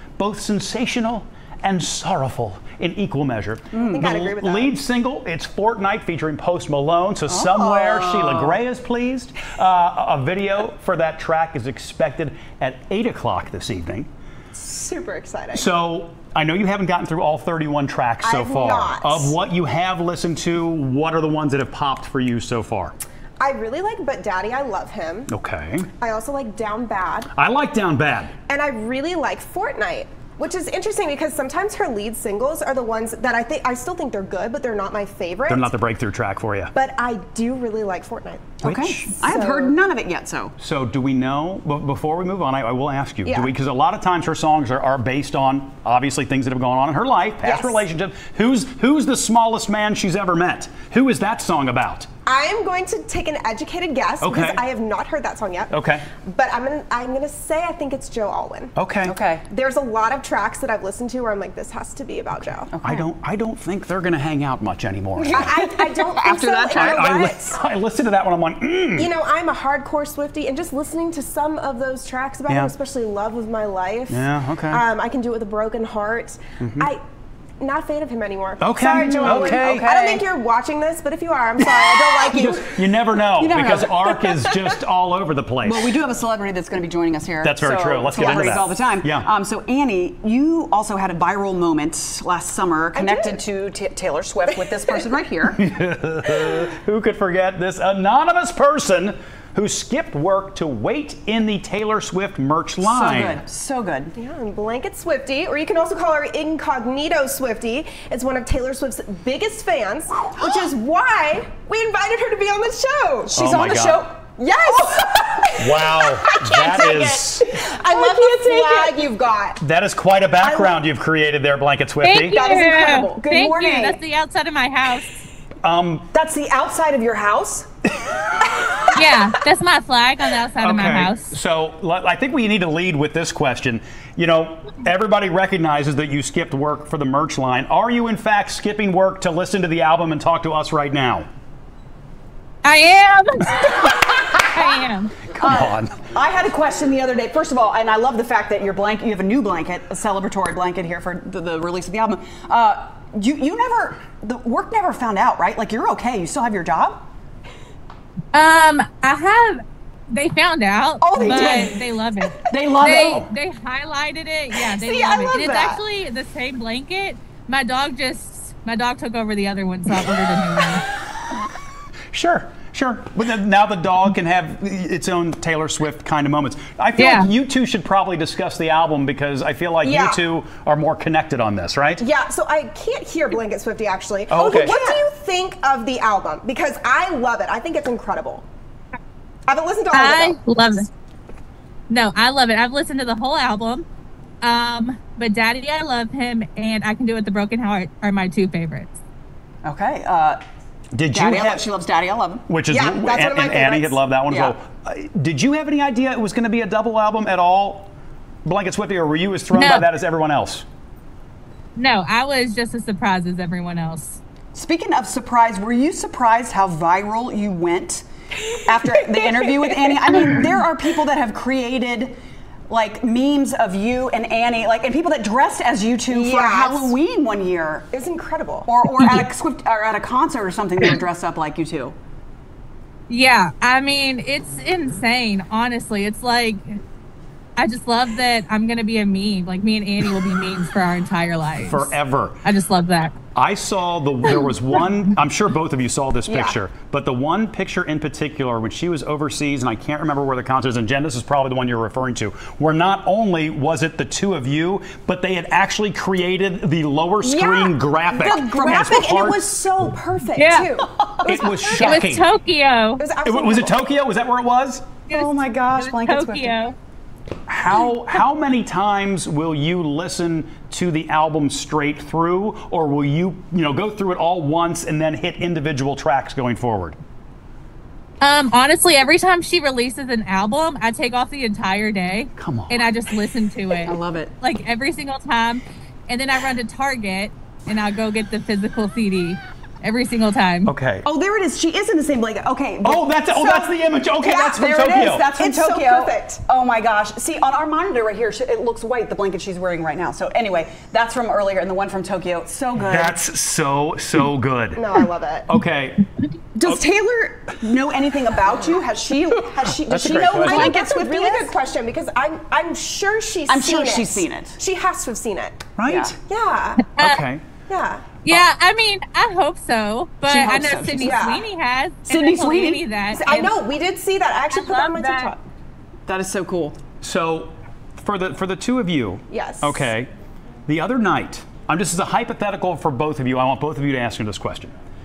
both sensational and sorrowful in equal measure. I think the I'd agree with that. lead single, it's Fortnight featuring Post Malone. So somewhere Sheila Gray is pleased. Uh, a video for that track is expected at 8 o'clock this evening. Super exciting. So I know you haven't gotten through all 31 tracks so I've far. not. Of what you have listened to, what are the ones that have popped for you so far? I really like But Daddy, I love him. Okay. I also like Down Bad. I like Down Bad. And I really like Fortnight. Which is interesting because sometimes her lead singles are the ones that I think I still think they're good, but they're not my favorite. They're not the breakthrough track for you. But I do really like Fortnight. Okay. Which- I have heard none of it yet, so. So do we know? But before we move on, I, I will ask you. Yeah. Because a lot of times her songs are, are based on obviously things that have gone on in her life, past Yes. relationships. Who's who's the smallest man she's ever met? Who is that song about? I am going to take an educated guess Okay. because I have not heard that song yet. Okay. But I'm gonna I'm gonna say I think it's Joe Alwyn. Okay. Okay. There's a lot of tracks that I've listened to where I'm like, this has to be about Joe. Okay. I don't I don't think they're gonna hang out much anymore. I, I, I don't think After so. that and track? you're I, li- I listened to that one. I'm like, mm. You know, I'm a hardcore Swiftie, and just listening to some of those tracks about Yeah. him, especially "Love of My Life." Yeah, okay. Um, I can do it with a broken heart. I. Not a fan of him anymore. Okay, Sorry, Joe Alwyn. okay. I don't think you're watching this, but if you are, I'm sorry. I don't like you. Just- you never know You never because know. ARC is just all over the place. Well, we do have a celebrity that's going to be joining us here. That's very so true. Let's get into celebrities that. all the time. Yeah. Um, so Annie, you also had a viral moment last summer connected to T- Taylor Swift with this person right here. Who could forget this anonymous person who skipped work to wait in the Taylor Swift merch line. so good. So good. Yeah, and Blanket Swiftie, or you can also call her Incognito Swiftie, is one of Taylor Swift's biggest fans, which is why we invited her to be on the show. She's Oh on the God. show. Yes! Wow, I can't take is I love can't the take flag you've got. that is quite a background you've created there, Blanket Swiftie. Thank you. That is incredible. Good Thank morning. you. That's the outside of my house. Um, That's the outside of your house. Yeah, that's my flag on the outside of my house. So le- I think we need to lead with this question. You know, everybody recognizes that you skipped work for the merch line. Are you in fact skipping work to listen to the album and talk to us right now? I am. I am. Come on. I had a question the other day. First of all, and I love the fact that your blanket, you have a new blanket, a celebratory blanket here for the, the release of the album. Uh, you, you never, the work never found out, right? Like you're okay. You still have your job. Um, I have. They found out. Oh, they but did. They love it. They love they, it. They highlighted it. Yeah, they See, love I it. love And it's actually the same blanket. My dog just. My dog took over the other one, so I ordered a new one. Sure, sure. But then now the dog can have its own Taylor Swift kind of moments. I feel Yeah. like you two should probably discuss the album because I feel like Yeah. you two are more connected on this, right? Yeah, so I can't hear Blanket Swiftie actually. Oh, okay. What do you think of the album? Because I love it. I think it's incredible. I haven't listened to all I of it. love it. No, I love it. I've listened to the whole album. Um, but Daddy, I love him, and I can do it. The Broken Heart are my two favorites. Okay. Uh, Did Daddy, you I love, have, she loves Daddy. I love him. which is Yeah, that's and, one of my and Annie had loved that one Yeah. as well. Uh, Did you have any idea it was going to be a double album at all, Blanket Swiftie, or were you as thrown No. by that as everyone else? No, I was just as surprised as everyone else. Speaking of surprise, were you surprised how viral you went after the interview with Annie? I mean, there are people that have created like memes of you and Annie, like and people that dressed as you two for Halloween one year, It's incredible. or or at a Swift or at a concert or something. They were dressed up like you two. Yeah, I mean, it's insane, honestly. It's like I just love that I'm gonna be a meme. Like me and Annie will be memes for our entire lives. Forever. I just love that. I saw the there was one I'm sure both of you saw this Yeah. picture, but the one picture in particular when she was overseas and I can't remember where the concert is and Jen, this is probably the one you're referring to, where not only was it the two of you, but they had actually created the lower screen Yeah, graphic. The graphic, and part- it was so perfect Yeah. too. it was It shocking. was Tokyo. It was, It was it. Tokyo? Was that where it was? It was- Oh my gosh, it was Blanket Swiftie. Tokyo. How how many times will you listen to the album straight through, or will you you know go through it all once and then hit individual tracks going forward? Um, honestly, every time she releases an album, I take off the entire day. Come on. And I just listen to it. I love it. Like every single time. And then I run to Target and I'll go get the physical CD every single time. Okay. Oh, there it is. She is in the same blanket. Okay. Oh, that's oh, So- that's the image. Okay, Yeah, that's from there Tokyo. it is. That's from It's so Tokyo. perfect. Oh my gosh. See, on our monitor right here, it looks white, the blanket she's wearing right now. So anyway, that's from earlier, and the one from Tokyo. So good. That's so so good. No, I love it. Okay. Does Taylor know anything about you? Has she? Has she? Does she know who question. I think Blanket that's a Swiftie really is? good question because I'm I'm sure she's I'm seen sure it. she's seen it. She has to have seen it. Right. Yeah. Okay. Yeah. Yeah, I mean, I hope so. But I know so. Sydney Yeah. Sweeney has. Sydney and I told Sweeney? Annie that. I know, we did see that. I actually I put that on my love that. TikTok. That is so cool. So, for the for the two of you. Yes. Okay. The other night, I'm just as a hypothetical for both of you. I want both of you to answer this question.